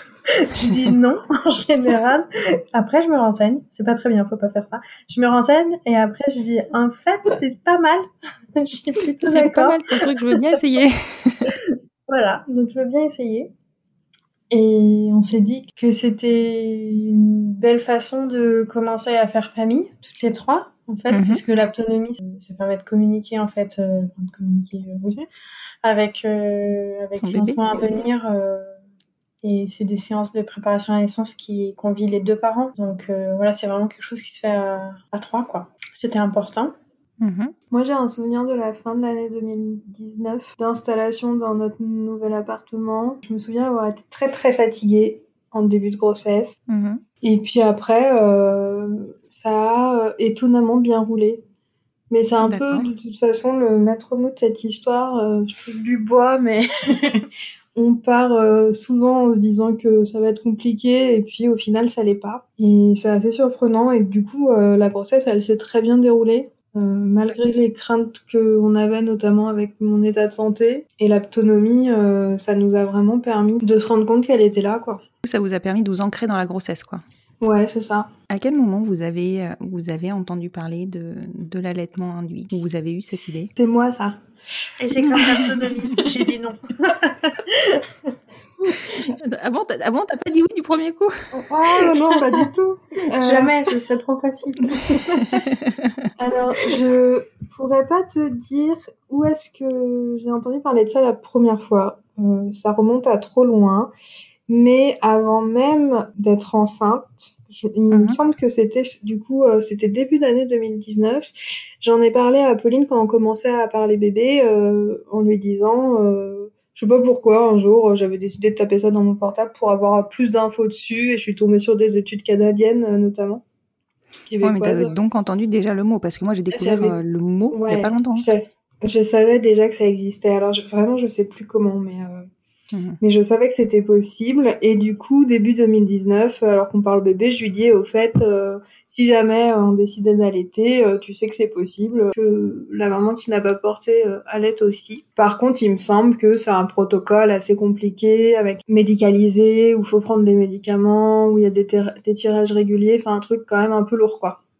je dis non en général. Après, je me renseigne. C'est pas très bien, faut pas faire ça. Je me renseigne et après, je dis en fait, c'est pas mal. je suis plutôt C'est pas d'accord. mal ton truc, je veux bien essayer. Voilà, donc je veux bien essayer. Et on s'est dit que c'était une belle façon de commencer à faire famille, toutes les trois, en fait, Mhm. puisque l'autonomie, ça, permet de communiquer, en fait, euh, de communiquer, euh, avec, euh, avec l'enfant à venir. euh, et c'est des séances de préparation à la naissance qui convient les deux parents. Donc euh, voilà, c'est vraiment quelque chose qui se fait à, à trois, quoi. C'était important. Mhm. Moi, j'ai un souvenir de la fin de l'année 2019, d'installation dans notre nouvel appartement. Je me souviens avoir été très très fatiguée en début de grossesse. Mhm. Et puis après, euh, ça a euh, étonnamment bien roulé. Mais c'est un peu, de toute façon, le maître mot de cette histoire. euh, je du bois, mais on part euh, souvent en se disant que ça va être compliqué, et puis au final, ça l'est pas. Et c'est assez surprenant, et du coup, euh, la grossesse, elle s'est très bien déroulée. euh, malgré les craintes qu'on avait notamment avec mon état de santé et l'autonomie, ça nous a vraiment permis de se rendre compte qu'elle était là, quoi. Ça vous a permis de vous ancrer dans la grossesse, quoi. Ouais, c'est ça. À quel moment vous avez, vous avez entendu parler de, de l'allaitement induit? Ou vous avez eu cette idée? C'est moi, ça. Et c'est comme l'autonomie. J'ai dit non. Avant, t'as avant, t'as pas dit oui du premier coup? Oh non, pas du tout. Euh, Jamais, ce serait trop facile. Alors, je pourrais pas te dire où est-ce que j'ai entendu parler de ça la première fois. Euh, ça remonte à trop loin. Mais avant même d'être enceinte, je- il me Mhm. semble que c'était du coup euh, c'était début d'année 2019. J'en ai parlé à Pauline quand on commençait à parler bébé euh, en lui disant euh, je sais pas pourquoi un jour j'avais décidé de taper ça dans mon portable pour avoir plus d'infos dessus et je suis tombée sur des études canadiennes notamment. Ouais, mais t'avais donc entendu déjà le mot, parce que moi j'ai découvert le mot il y a Ouais, pas longtemps. Je, je savais déjà que ça existait. Alors je- vraiment, je sais plus comment, mais euh, Mhm. mais je savais que c'était possible. Et du coup, début 2019, alors qu'on parle bébé, je lui dis au fait, euh, si jamais euh, on décidait d'allaiter, euh, tu sais que c'est possible, que la maman qui n'a pas porté euh, allaite aussi. Par contre, il me semble que c'est un protocole assez compliqué, avec médicalisé, où faut prendre des médicaments, où il y a des tirages réguliers, enfin un truc quand même un peu lourd, quoi.